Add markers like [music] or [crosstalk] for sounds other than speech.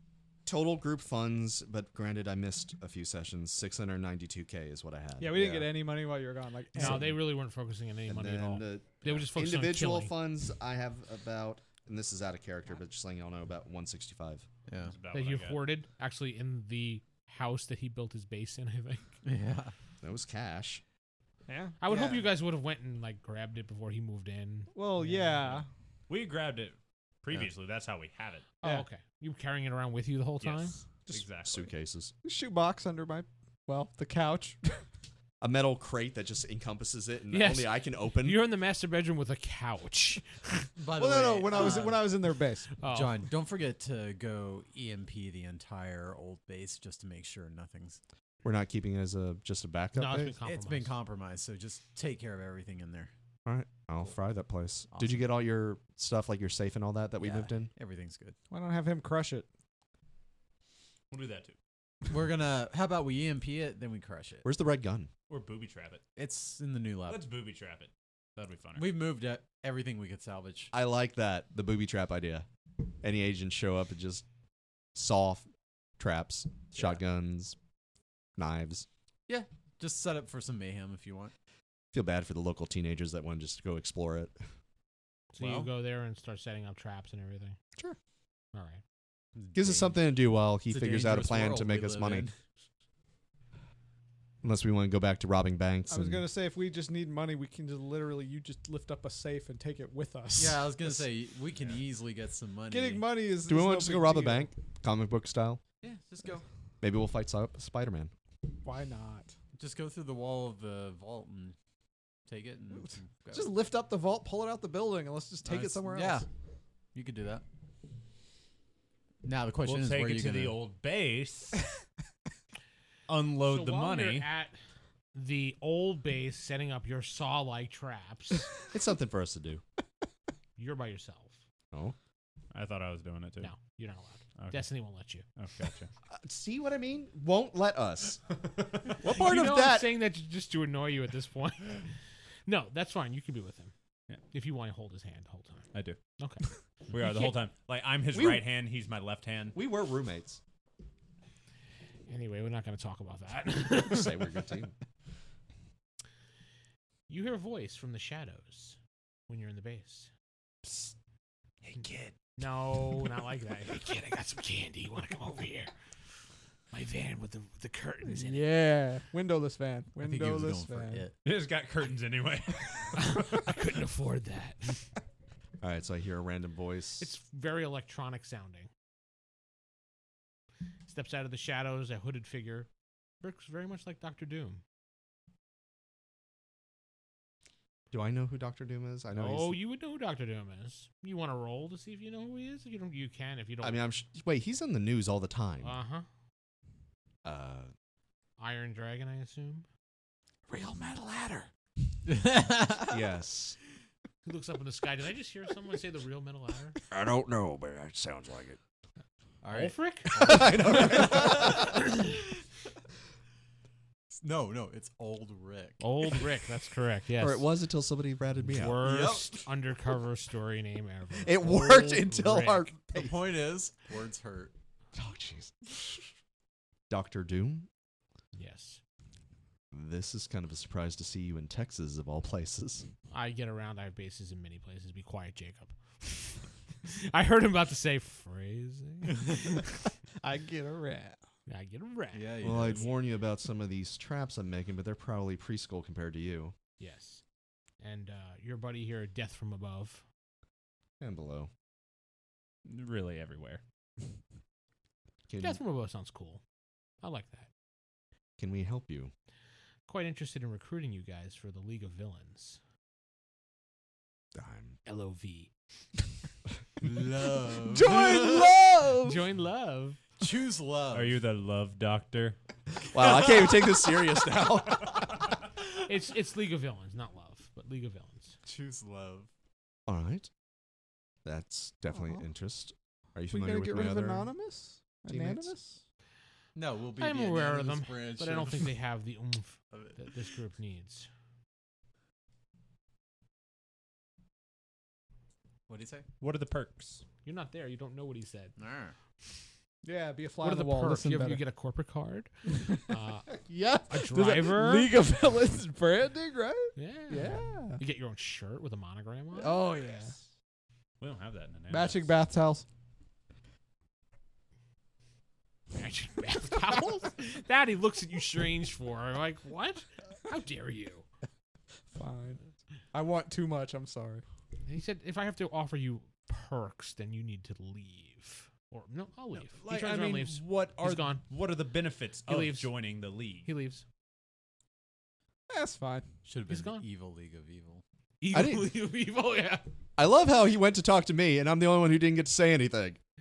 total group funds, but granted, I missed a few sessions. 692k is what I had. yeah, we didn't Yeah. get any money while you were gone. Like No, any. they really weren't focusing on any And money at all. uh, then the they were just focusing individual on killing. funds I have about, and this is out of character, but just letting y'all know about 165. Yeah. That's about that what I you got. hoarded, actually in the house that he built his base in. [laughs] I think. Yeah. That was cash. Yeah. I would hope Yeah. you guys would have went and like grabbed it before he moved in. Well, Yeah. yeah. We grabbed it previously. That's how we had it. Oh, Yeah. okay. You were carrying it around with you the whole time. Yes. Just exactly. Suitcases. Shoebox under my, well, the couch. A metal crate that just encompasses it and Yes. only I can open. You're in the master bedroom with a [laughs] couch. By the well, no, way, no. When I was uh, when I was in their base. Oh. John, don't forget to go EMP the entire old base just to make sure nothing's. We're not keeping it as a just a backup. no, it's been base? compromised. It's been compromised, so just take care of everything in there. All right, I'll Oh, fry that place. Did you get all your stuff, like your safe and all that, that we Yeah. moved in? Everything's good. Why don't I have him crush it? We'll do that too. We're gonna. How about we EMP it, then we crush it. Where's the red gun? Or booby trap it. It's in the new lab. Let's booby trap it. That'd be funner. We've moved uh, everything we could salvage. I like that the booby trap idea. Any agents show up and just soft traps, shotguns, knives. Just set up for some mayhem if you want. Feel bad for the local teenagers that want to just go explore it. So Well. you go there and start setting up traps and everything. Sure. All right. Gives us something to do while he It's a figures out a dangerous plan to world make we us live money. in. Unless we want to go back to robbing banks. I was and- gonna say if we just need money, we can just literally you just lift up a safe and take it with us. Yeah, I was gonna say we can easily get some money. Getting money is. do we is want no to just big go rob a deal. bank, comic book style? Yeah, just go. Maybe we'll fight Spider Man. Why not? Just go through the wall of the vault and take it and go. Just lift up the vault, pull it out the building, and let's just take it Nice. somewhere Yeah, else. you could do that. Now the question we'll is, where take are it you to gonna? the old base. [laughs] unload So the while you're money. at the old base setting up your saw like [laughs] traps. It's something for us to do. you're by yourself. Oh, I thought I was doing it too. No, you're not allowed. Okay. Destiny won't let you. Oh, gotcha. Uh, see what I mean? Won't let [laughs] us. what part you of know I'm that? saying that just to annoy you at this [laughs] point. no, that's fine. You can be with him. Yeah. If you want to hold his hand the whole time. I do. Okay. [laughs] We are the whole time. Like I'm his We- right hand, he's my left hand. [laughs] We were roommates. anyway, we're not going to talk about that. [laughs] Say we're a good team. you hear a voice from the shadows when you're in the base. Hey kid. No, not like that. [laughs] Hey, kid, I got some candy. You want to come over [laughs] here? My van with the, with the curtains in it. Yeah, windowless van. I think he was going Windowless for van. it. It's got curtains [laughs] anyway. I couldn't afford that. [laughs] All right, so I hear a random voice. [laughs] It's very electronic sounding. Steps out of the shadows, a hooded figure. Looks very much like Doctor Doom. Do I know who Doctor Doom is? I know. oh, he's, you would know who Doctor Doom is. You want to roll to see if you know who he is? You don't. You can if you don't. I mean, I'm. Sh- wait, he's in the news all the time. uh huh. Uh, Iron Dragon, I assume. Real metal adder. yeah. Yes. Who looks up in the sky? Did I just hear someone say the real metal [laughs] hour? I don't know, but that sounds like it. [laughs] All right. Ulfric? [laughs] I know. right? No, no, it's old Rick. Old Rick. That's correct. Yes. [laughs] Or it was until somebody ratted me out. Worst undercover story name ever. It worked Old until Rick. [laughs] our. The point is, words hurt. Oh, jeez. Doctor Doom, Yes. this is kind of a surprise to see you in Texas of all [laughs] places. I get around. I have bases in many places. Be quiet, Jacob. [laughs] I heard him about to say phrasing. [laughs] I get a rat. I get around. Yeah. he Well, I'd does. warn you about some of these traps I'm making, but they're probably preschool compared to you. Yes. And uh, your buddy here, Death from Above. And below. really everywhere. Can, Death from Above sounds cool. I like that. can we help you? Quite interested in recruiting you guys for the League of Villains. I'm. LOV. love. love! Join love. Choose love. Are you the love doctor? Wow, I can't even take this serious [laughs] now. It's it's League of Villains, not love, but League of Villains. Choose love. all right. That's definitely Aw. interest. Are you We familiar gonna get with rid my of other? anonymous? teammates? Anonymous? No, we'll be. I'm the aware of them, anonymous branch But I don't of- think they have the oomph of it. that this group needs. What do you say? What are the perks? You're not there. You don't know what he said. Yeah, be a fly what are on the the wall. perks? Listen You, have- you better. get a corporate card, uh, yeah, a Does that- driver. League of Villains branding, right? yeah. You get your own shirt with a monogram on. it. Oh [laughs] yeah. We don't have that in the name. Matching bath towels. Magic bath towels? that he looks at you strange for. I'm like, what? How dare you? Fine. I want too much. I'm sorry. He said, if I have to offer you perks, then you need to leave. Or no, I'll leave. he Like, turns I around, mean, and leaves. what are He's gone. what are the benefits He of leaves. joining the league? He leaves. That's fine. Should have been He's the gone. evil league of evil. Evil, I didn't- evil, [laughs] evil, yeah. I love how he went to talk to me, and I'm the only one who didn't get to say anything.